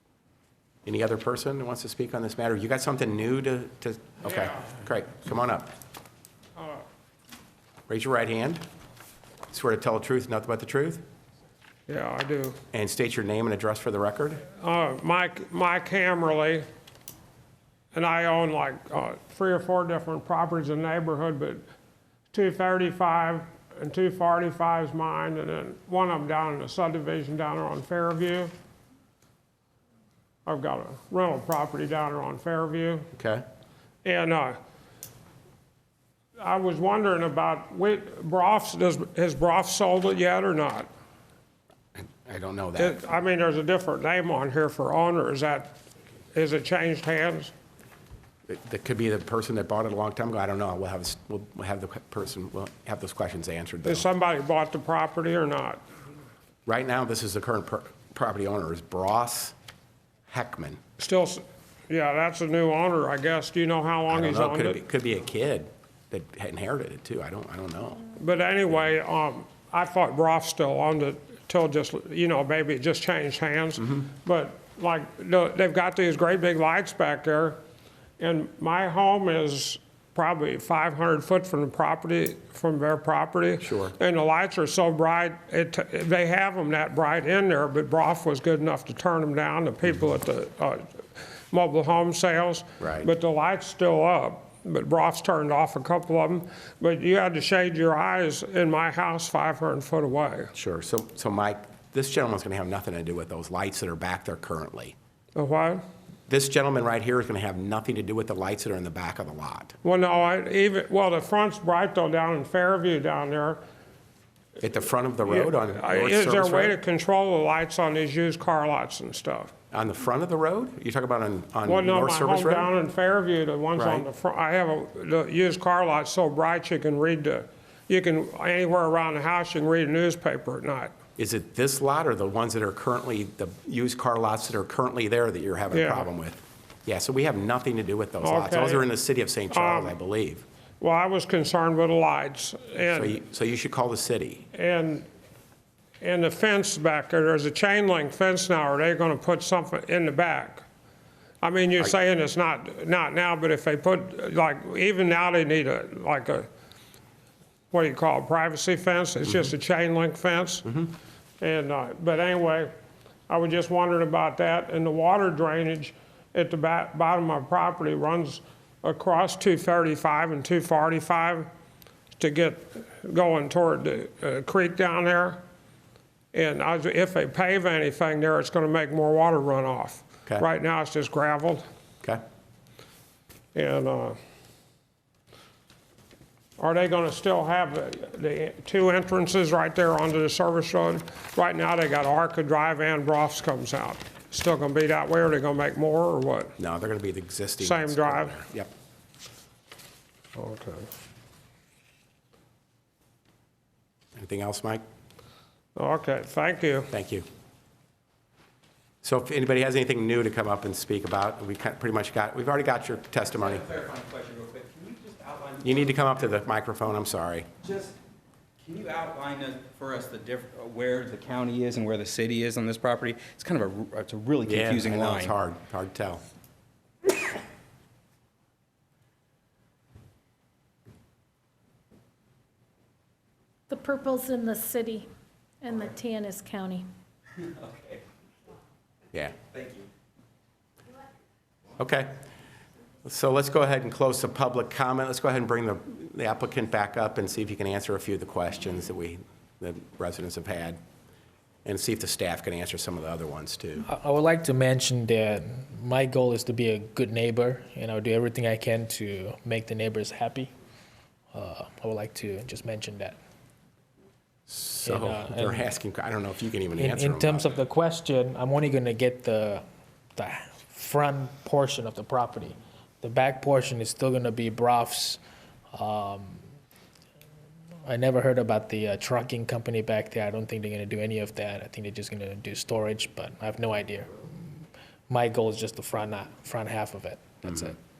Any other person who wants to speak on this matter? You got something new to, to, okay, great, come on up. Raise your right hand. Swear to tell the truth, nothing but the truth, Yeah, I do. and state your name and address for the record. Uh, Mike, Mike Hammerly, and I own like uh, three or four different properties in the neighborhood, but 235 and 245 is mine, and then one of them down in the subdivision down there on Fairview. I've got a rental property down there on Fairview. Okay, And uh, I was wondering about, Whit- Broff's, does, has Broff sold it yet or not? I don't know that. It- I mean, there's a different name on here for owner, is that, is it changed hands? That- That could be the person that bought it a long time ago, I don't know. We'll have, s- we'll we'll have the person, we'll have those questions answered. though. Has somebody bought the property or not? Right now, this is the current per- property owner is Bross Heckman. Still, s- yeah, that's a new owner, I guess, do you know how I long don't he's know, owned could be, it? could be a kid that had inherited it too, I don't, I don't know. But anyway, um, I thought Broff still owned it till just, you know, maybe it just changed hands. Mm-hmm. But like, the- they've got these great big lights back there, and my home is probably 500 foot from the property, from their property. Sure. And the lights are so bright, it, t- they have them that bright in there, but Broff was good enough to turn them down, the people at the uh, mobile home sales. Right. But the light's still up, but Broff's turned off a couple of them. But you had to shade your eyes in my house 500 foot away. Sure, so, so Mike, this gentleman's gonna have nothing to do with those lights that are back there currently. The What? This gentleman right here is gonna have nothing to do with the lights that are in the back of the lot. Well, no, I even, well, the front's bright though down in Fairview down there. At the front of the road on North Uh, Is there a Service way to Road? control the lights on these used car lots and stuff? On the front of the road? You're talking about on, Well, on no, North my Service home down Road? in Fairview, the ones Right. on the front, I have a, the used car lot so bright you can read the, you can, anywhere around the house, you can read a newspaper at night. Is it this lot or the ones that are currently, the used car lots that are currently there that you're having a Yeah. problem with? Yeah, so we have nothing to do with those lots. Those Okay. Um, are in the city of St. Charles, I believe. Well, I was concerned with the lights So and, you, so you should call the city. and, and the fence back there, there's a chain link fence now, are they gonna put something in the back? I mean, you're saying it's not, not now, but if they put, like, even now they need a, like a, what do you call it, privacy fence? It's just a chain link fence? And, uh, but anyway, I was just wondering about that, and the water drainage at the ba- bottom of my property runs across 235 and 245 to get going toward the uh, creek down there. And I was- if they pave anything there, it's going to make more water run off. Okay. Right now, it's just gravel, Okay? and uh, are they going to still have the- the two entrances right there onto the service road? Right now, they got Arca Drive and Brof's comes out. Still going to be that way, or they going to make more, or what? No, they're gonna be the existing. Same ones that are drive? there. Yep. Okay. Anything else, Mike? Okay, thank you. Thank you. So if anybody has anything new to come up and speak about, we kind- pretty much got, we've already got your testimony. clarifying question real quick. Can you just outline, You need to come up to the microphone, I'm sorry. just, can you outline us- for us the diff, uh, where the county is and where the city is on this property? It's kind of a, r- it's a really Yeah, I confusing know, line. It's hard, hard to tell. The purple's in the city, and the tan is county. Okay, Yeah, thank you. okay. So let's go ahead and close the public comment. Let's go ahead and bring the the applicant back up and see if you can answer a few of the questions that we, the residents have had, and see if the staff can answer some of the other ones, too. I- I would like to mention that my goal is to be a good neighbor, and I'll do everything I can to make the neighbors happy. Uh, I would like to just mention that. So And, uh, they're and- asking, I don't know if you can even In, answer them. in terms of the question, I'm only going to get the the front portion of the property. The back portion is still going to be Brof's. Um, I never heard about the uh, trucking company back there. I don't think they're going to do any of that. I think they're just going to do storage, but I have no idea. My goal is just the front, uh, front half of it. That's it.